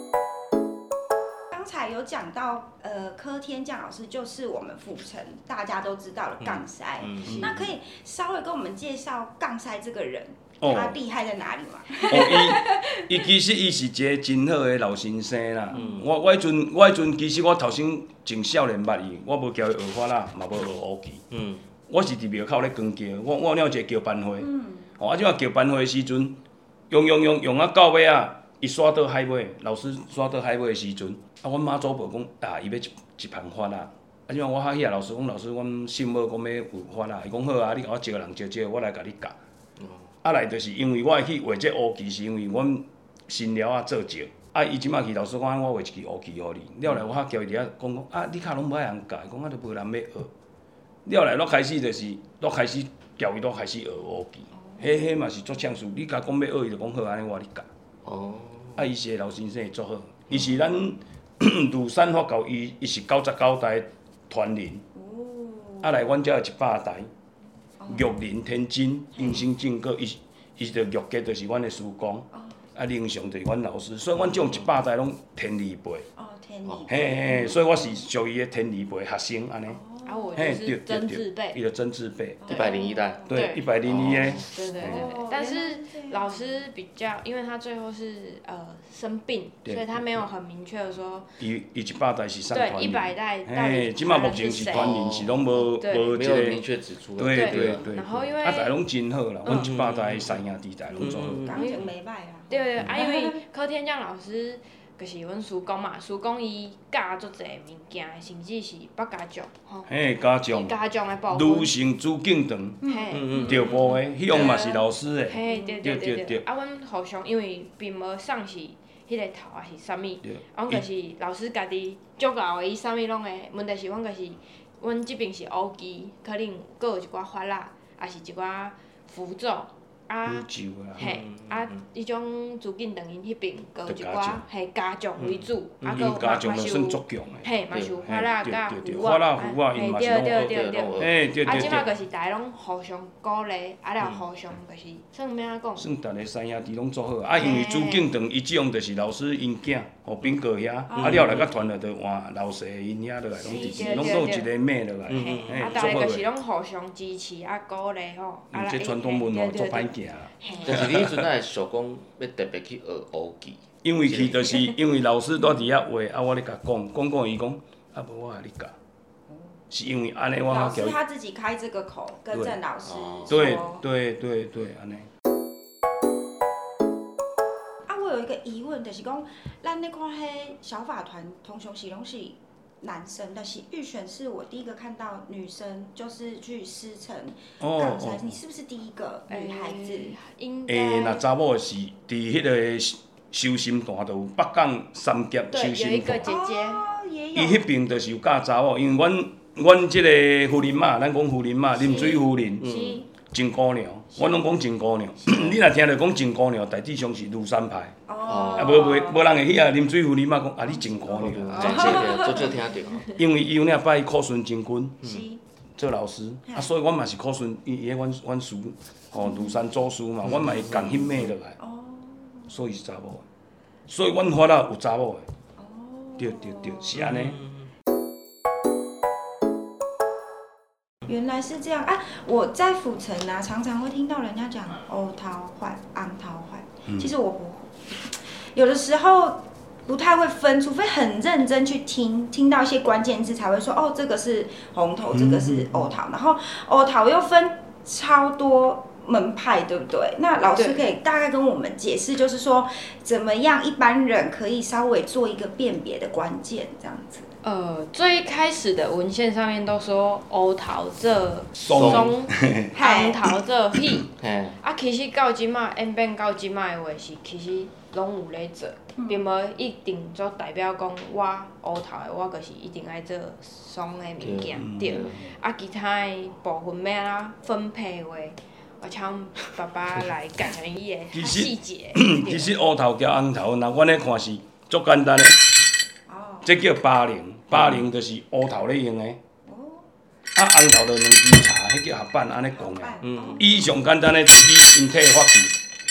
刚才有讲到，呃，柯天将老师就是我们府城大家都知道的杠塞，那可以稍微跟我们介绍杠塞这个人，哦他厉害在哪里吗？哦，伊伊其实伊是一个真好的老先生啦。我我迄阵我迄阵其实我头先从少年捌伊，我无交伊学法啦，嘛无学乌棋。嗯我是伫庙口咧光桥，我我了一个桥班会。哦，啊，即个桥班会的时阵，用用用用啊到尾啊，伊刷到海尾，老师刷到海尾的时阵，啊，阮妈祖婆讲啊，伊要一一盘发啊。啊，即我遐遐老师讲，老师，阮信某讲要有发啊，伊讲好啊，你甲我招人招招，我来甲你教。啊，来就是因为我会去画这乌旗，是因为阮新了啊做石。啊，伊即摆去老师讲，我画一支乌旗互你。了来我较交伊伫遐讲讲，啊，你较拢无爱人教，伊讲啊，都无人要学。了来，我开始就是，我开始交伊，我开始学乌旗。迄迄嘛是足呛事，你甲讲要学，伊就讲好，安尼我甲你教。哦，啊，伊是个老先生会做好，伊是咱 庐山佛教，伊伊是九十九代传人，哦啊来阮遮有一百代，玉林天津应生正果，伊伊着玉家就是阮的师公，哦啊林雄就是阮老师，所以阮种一百代拢天理辈，哦，天理，嘿嘿，嘿所以我是属于个天理辈学生安尼，啊，我就嘿对是对真自对，伊备，着真自备，一百零一代，对哦一对百零一个，对对对哦对。原但来是是这样老师比较，因为他最后是呃生病，对所以他没有很明确的说，伊伊一百代是上对传一百人，代到嘿，底即马传目人前是谁传人是拢无对无没即有个明。确指出来。对对对啊对，然后因为嗯啊，大家拢真好啦，阮一百代三兄弟大拢做好，刚就没卖啦。对对，啊，因为柯天将老师就是阮叔公嘛，叔公伊教足侪物件，甚至是北家将吼，嘿，家长伊嗯家将的部女分，性主敬堂嘿，嗯嗯着步的，迄样嘛是老师的，嘿，对对对对对对，啊，阮互相因为并无上是迄个头啊是啥物，对啊，阮就是老师家己足够的，伊啥物拢会，问题是阮就是阮即边是乌鸡，可能佫有一寡法啦，啊是一寡符咒啊。宇宙啦，嘿，啊，迄种主进等因迄边有嗯就一家寡长嘿家长为主，啊，因佮嗯家嘛长嘛就是算有足强的，嘿，嘛是有嘿花啦、对甲对对胡花啦啊胡啊嘿因嘛是对拢对学对对拢学对。嘿，对啊，对嗯即摆对，就是大家拢互相鼓励，啊了互相就是算咩啊讲，算逐个三兄弟拢做好，啊，因为主敬堂伊即样就是老师因囝，互炳哥遐，啊了来甲传落，着换老师的因遐落来，拢伫哦是是，对拢对都有对一个妹落来，嘿，啊嘿，大做家好就是的，拢互相支持啊鼓励吼，啊嗯，啦这传统文化足歹，行啦。啊嘿但对对对是你迄阵咱会想讲要特别去学乌技，因为去就是因为老师在伫遐画，啊，我咧甲讲，讲讲伊讲，啊，无我甲你教，是因为安尼我老较师伊。他自己开这个口，跟郑老师说。对对对对，安尼。啊，我有一个疑问，就是讲，咱那看黑小法团同雄喜龙是男生，但是预选是我第一个看到女生，就是去师承哦港才，你哦。是不是第一个哎女孩子？应诶，若该查某是伫迄个修心坛，就有北港三峡对修有一心个坛。姐姐，哦，也伊有迄边就是有教查某，因为阮阮即个夫人嘛，咱讲夫人嘛，啉水夫人，是真姑娘，阮拢讲真姑娘。 你若听着讲真姑娘，大致上是庐山派，哦，啊，无无无人会去啊，啉水夫人嘛讲啊，你真姑娘。哦真少着，足少听 着。因为伊有领拜考孙真君是做老师，啊，所以我嘛是考孙，伊伊迄阮阮师吼庐山祖师嗯嘛，我嘛会共迄妹落来，哦所以是查某的，所以阮发啦有查某的，哦对对对，是安尼。原来是这样啊！我在府城啊，常常会听到人家讲欧桃坏、昂桃坏，其实我不， 有的时候不太会分，除非很认真去听，听到一些关键字才会说哦，这个是红头，这个是欧桃，然后欧桃又分超多。门派对不对？那老师对可以大概跟我们解释，就是说怎么样一般人可以稍微做一个辨别的关键，这样子。呃，最一开始的文献上面都说欧桃这松 松，嗨红桃这屁。嘿，啊，其实到即马演变到即马的话是，其实拢有咧做，并无一定做代表讲我乌头的，我就是一定爱做爽的物件，对。啊，其他的部分要安怎分配的话，我请爸爸来讲讲伊的较其实细节。其对实乌头交红头，若阮咧看是足简单诶，哦这叫八零，八零就是乌头咧用诶，哦，啊红头就两支茶，迄叫合板安尼好哦讲诶。办嗯伊上简单诶，就是你身体的发气，